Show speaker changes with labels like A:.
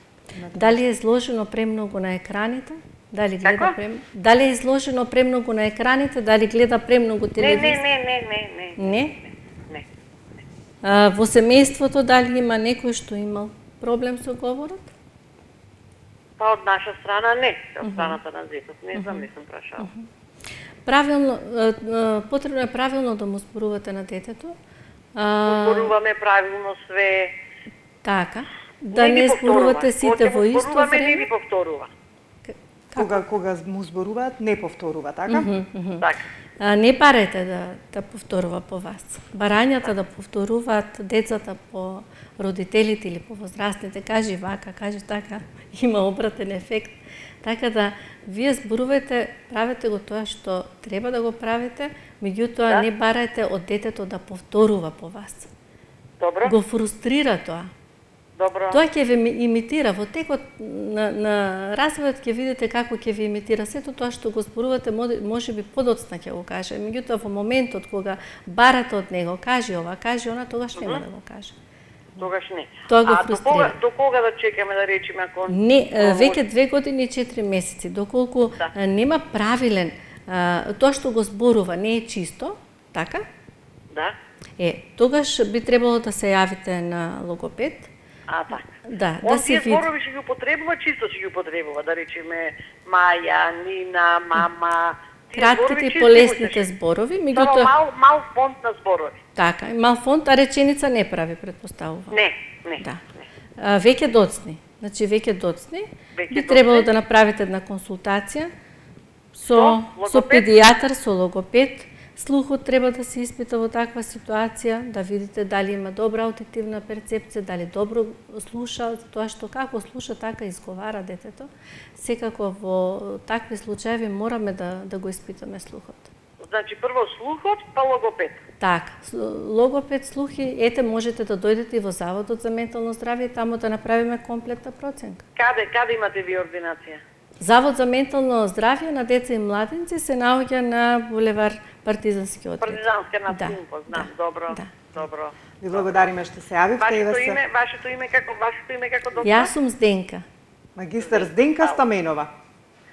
A: Дали е изложено премногу на екраните? Дали гледа прем... Дали е изложено премногу на екраните? Дали гледа премногу
B: Не,
A: телевизија?
B: не, не, не, не, не.
A: Не?
B: Не.
A: А, во семејството дали има некој што имал проблем со говорот?
B: Па од наша страна не, од страната на детот. Не знам, не сум прашала.
A: Правилно, потребно е правилно да му зборувате на детето. А,
B: Зборуваме правилно све.
A: така. Да не
B: повторува.
A: зборувате сите
B: Кога
A: во исто
B: зборуваме, Не
A: време.
B: ги повторува.
C: Кога кога му зборуваат, не повторува, така?
B: Така.
A: А, не барете да, да повторува по вас. Барањата да повторуваат децата по родителите или по возрастните, кажи вака, кажи така, има обратен ефект. Така да, вие зборувајте, правете го тоа што треба да го правите, меѓутоа
B: Да.
A: не барајте од детето да повторува по вас.
B: Добро,
A: Го фрустрира тоа.
B: добро.
A: Тоа ќе ве ми- имитира во текот на, на развојот ќе видите како ќе ви имитира сето тоа што го зборувате може, може би подоцна ќе го каже. Меѓутоа во моментот кога барате од него, кажи ова, кажи она, тогаш нема да го каже.
B: Тогаш не.
A: Тоа го
B: а до кога, до кога да чекаме да речеме ако
A: Не, веќе две години и четири месеци, доколку
B: Да.
A: нема правилен а, тоа што го зборува не е чисто, така?
B: Да?
A: Е, тогаш би требало да се јавите на логопед,
B: А, така.
A: да,
B: Он
A: да се види.
B: зборови ќе ги употребува, чисто ќе ги употребува, да речеме Маја, Нина, мама.
A: Кратките и полесните зборови,
B: Само
A: меѓутоа
B: мал, мал фонд на зборови.
A: така, мал фонд, а реченица не прави, предпоставувам.
B: Не, не.
A: Да.
B: не.
A: А, веќе доцни. Значи веќе доцни
B: Веќе
A: би требало
B: доцни.
A: да направите една консултација со
B: Со
A: педијатар, со логопед. Слухот треба да се испита во таква ситуација, да видите дали има добра аудитивна перцепција, дали добро слуша, тоа што како слуша, така изговара детето. Секако во такви случаеви мораме да да го испитаме слухот.
B: Значи прво слухот, па логопед.
A: Така, с- логопед слухи, ете можете да дојдете и во Заводот за ментално здравје и таму да направиме комплетна проценка.
B: Каде, каде имате ви ординација?
A: Завод за ментално здравје на деца и младенци се наоѓа на булевар Партизански отред.
B: Партизанска на
A: Да,
B: Пумпо, знам,
A: да,
B: добро,
A: да.
B: добро.
C: Ви благодариме што се јавивте и да
B: Вашето име,
C: се
B: вашето име како вашето име како доктор?
A: Јас сум Зденка.
C: магистар Зденка Стаменова.